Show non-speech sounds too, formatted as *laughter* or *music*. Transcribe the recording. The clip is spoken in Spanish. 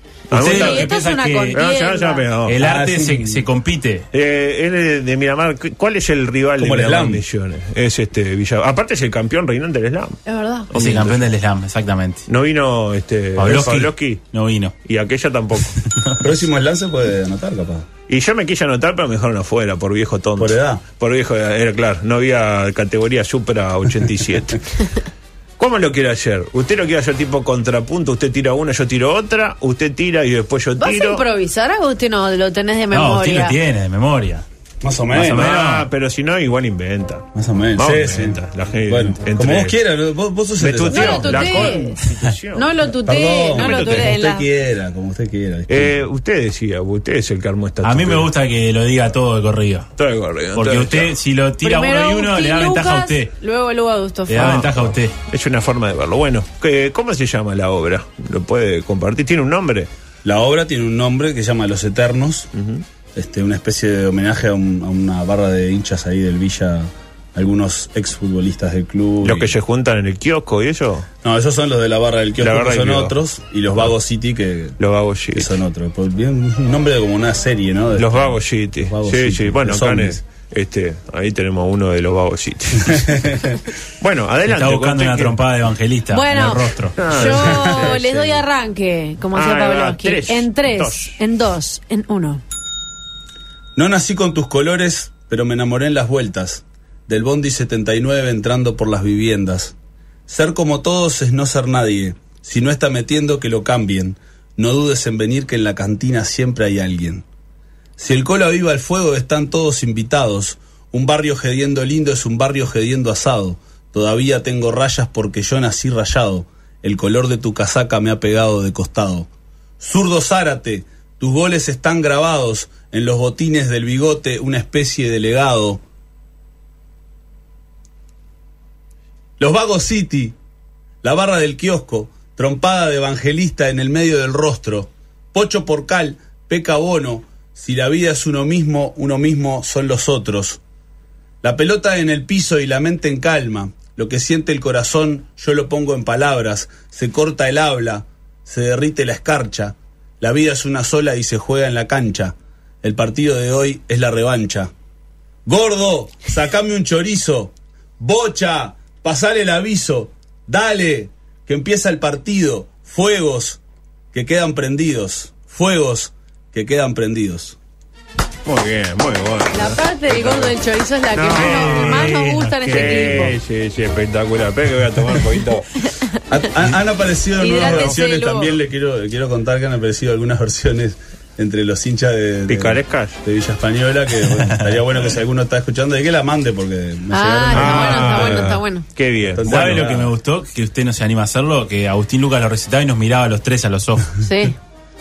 A mí me Sí, gusta- esto es una que contienda. No, ya- ya me- no. El Ah, arte sí. se, se compite. Eh, él es de Miramar. ¿Cu- ¿Cuál es el rival de Como el Miramar Slam. Misiones? Es este Villa. Aparte es el campeón reinante del Slam. Es verdad. Es el campeón del Islam, exactamente. No vino este Pavlovsky Eh, Pavlovsky no vino. y aquella tampoco. *laughs* Próximo lance puede anotar, capaz. y yo me quise anotar, pero me dejaron afuera por viejo tonto. Por edad. Por viejo, era claro. No había categoría Supra *laughs* 87. ¿Cómo lo quiere hacer? ¿Usted lo quiere hacer tipo contrapunto? ¿Usted tira una, yo tiro otra? ¿Usted tira y después yo ¿Vas a tiro? improvisar, Agustín, o lo tenés de No, usted memoria? lo tiene de memoria. Más o Más o menos. menos. Ah, pero si no, igual inventa. Más o menos. Vamos, sí, sí. inventa, la gente- Bueno, entre- como vos quieras, vos, vos sos Me el tuteó No lo desafío. la tutees. Constitución. No lo tutees, Perdón, no me lo tuteé, tutees. como en usted la- quiera, como usted quiera. Eh, usted decía, usted es el que armó esta A mí me estupidez. gusta que lo diga todo de corrido. Todo el gorrión, Porque todo el usted, chavo. si lo tira Primero uno y uno, le da Agustín ventaja a Lucas, usted. Luego, luego Augusto Le da Fabro. ventaja a usted. Es una forma de verlo. Bueno, ¿qué- ¿cómo se llama la obra? ¿Lo puede compartir? ¿Tiene un nombre? La obra tiene un nombre que se llama Los Eternos, este, una especie de homenaje a, un- a una barra de hinchas ahí del Villa, algunos exfutbolistas del club. ¿Los y- que se juntan en el kiosco y eso? No, esos son los de la barra del kiosco, La barra que del son kiosco. otros, y los Vagos City, que, Los Vagos City. que son otros. Pues bien, un nombre de como una serie, ¿no? De- Los Vagos City. Los Vagos sí, City, sí. Bueno, los acá en- zombies. este, ahí tenemos uno de los Vagos *laughs* City. bueno, Le adelante. está buscando conté una que- trompada de evangelista en Bueno, el rostro. Ah, yo sí, les sí. doy arranque, como Ah, hacía ahí va, Pavlovsky. tres, En tres, dos. en dos, en uno. No nací con tus colores, pero me enamoré en las vueltas. Del Bondi 79 entrando por las viviendas. Ser como todos es no ser nadie. Si no está metiendo, que lo cambien. No dudes en venir, que en la cantina siempre hay alguien. Si el cola viva el fuego, están todos invitados. Un barrio gediendo lindo es un barrio gediendo asado. Todavía tengo rayas porque yo nací rayado. El color de tu casaca me ha pegado de costado. Zurdo Zárate, tus goles están grabados en los botines del bigote, una especie de legado. Los Vagos City, la barra del kiosco, trompada de evangelista en el medio del rostro. Pocho Porcal, peca bono, si la vida es uno mismo, uno mismo son los otros. La pelota en el piso y la mente en calma. Lo que siente el corazón yo lo pongo en palabras. Se corta el habla, se derrite la escarcha. La vida es una sola y se juega en la cancha. El partido de hoy es la revancha. Gordo, sacame un chorizo. Bocha, pasale el aviso. Dale, que empieza el partido. Fuegos que quedan prendidos. Fuegos que quedan prendidos. Muy bien, muy bueno. La parte del gordo del chorizo es la que No, más, nos- más nos gusta en este sí, equipo. sí, sí, espectacular. Espera que voy a tomar un *laughs* poquito. Ha- han, han aparecido nuevas Hidrátese versiones luego. también. Le quiero, le quiero contar que han aparecido algunas versiones entre los hinchas de, de- ¿Picarescas? de Villa Española. Que bueno, estaría bueno que si alguno está escuchando, de que la mande porque me Ah, está bueno, está bueno, está *laughs* bueno. Qué bien. Entonces, ¿Sabe Bueno, lo que me gustó? Que usted no se anima a hacerlo, que Agustín Lucas lo recitaba y nos miraba a los tres a los ojos. Sí.